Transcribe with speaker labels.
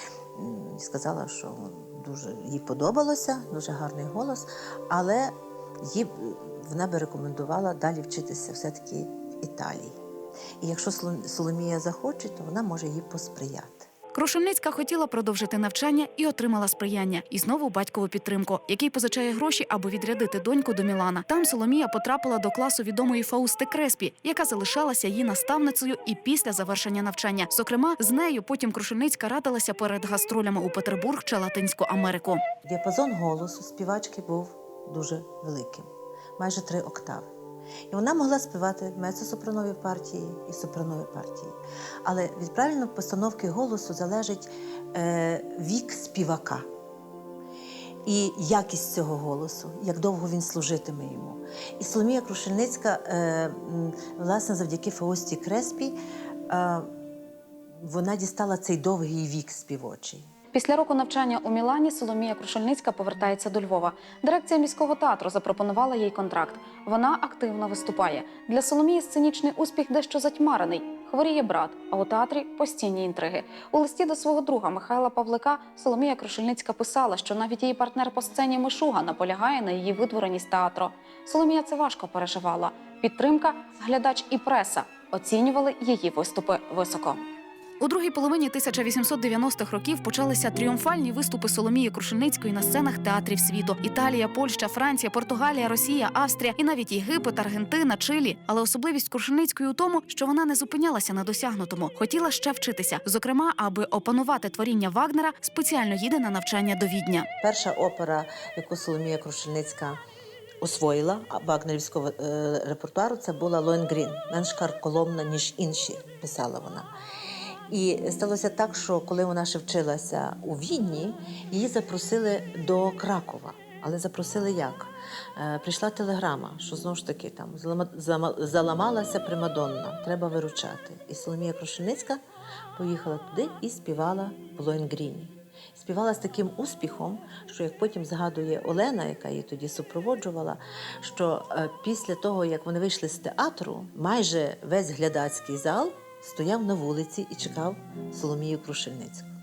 Speaker 1: і сказала, що дуже їй подобалося, дуже гарний голос, але їй, вона би рекомендувала далі вчитися все-таки Італії. І якщо Соломія захоче, то вона може їй посприяти.
Speaker 2: Крушельницька хотіла продовжити навчання і отримала сприяння. І знову батькову підтримку, який позичає гроші, аби відрядити доньку до Мілана. Там Соломія потрапила до класу відомої Фаусти Креспі, яка залишалася її наставницею і після завершення навчання. Зокрема, з нею потім Крушельницька радилася перед гастролями у Петербург чи Латинську Америку.
Speaker 1: Діапазон голосу співачки був дуже великим, майже три октави. І вона могла співати мецо-сопранові партії і сопранові партії. Але від правильної постановки голосу залежить е, вік співака. і якість цього голосу, як довго він служитиме йому. І Соломія Крушельницька, е, власне, завдяки Фаусті Креспі, е, вона дістала цей довгий вік співочий.
Speaker 3: Після року навчання у Мілані Соломія Крушельницька повертається до Львова. Дирекція міського театру запропонувала їй контракт. Вона активно виступає. Для Соломії сценічний успіх дещо затьмарений. Хворіє брат, а у театрі постійні інтриги. У листі до свого друга Михайла Павлика Соломія Крушельницька писала, що навіть її партнер по сцені Мишуга наполягає на її видворенні з театру. Соломія це важко переживала. Підтримка, глядач і преса оцінювали її виступи високо.
Speaker 2: У другій половині 1890-х років почалися тріумфальні виступи Соломії Крушельницької на сценах театрів світу: Італія, Польща, Франція, Португалія, Росія, Австрія і навіть Єгипет, Аргентина, Чилі. Але особливість Крушельницької у тому, що вона не зупинялася на досягнутому, хотіла ще вчитися. Зокрема, аби опанувати творіння Вагнера, спеціально їде на навчання до Відня.
Speaker 1: Перша опера, яку Соломія Крушельницька освоїла вагнерівського е, репертуару, це була Лоенгрін, менш карколомна, ніж інші, писала вона. І сталося так, що коли вона ще вчилася у Відні, її запросили до Кракова. Але запросили як? Е, прийшла телеграма, що знову ж таки там заламалася Примадонна, треба виручати. І Соломія Крушельницька поїхала туди і співала в Лоенгріні. Співала з таким успіхом, що як потім згадує Олена, яка її тоді супроводжувала, що е, після того, як вони вийшли з театру, майже весь глядацький зал стояв на вулиці і чекав Соломію Крушельницьку.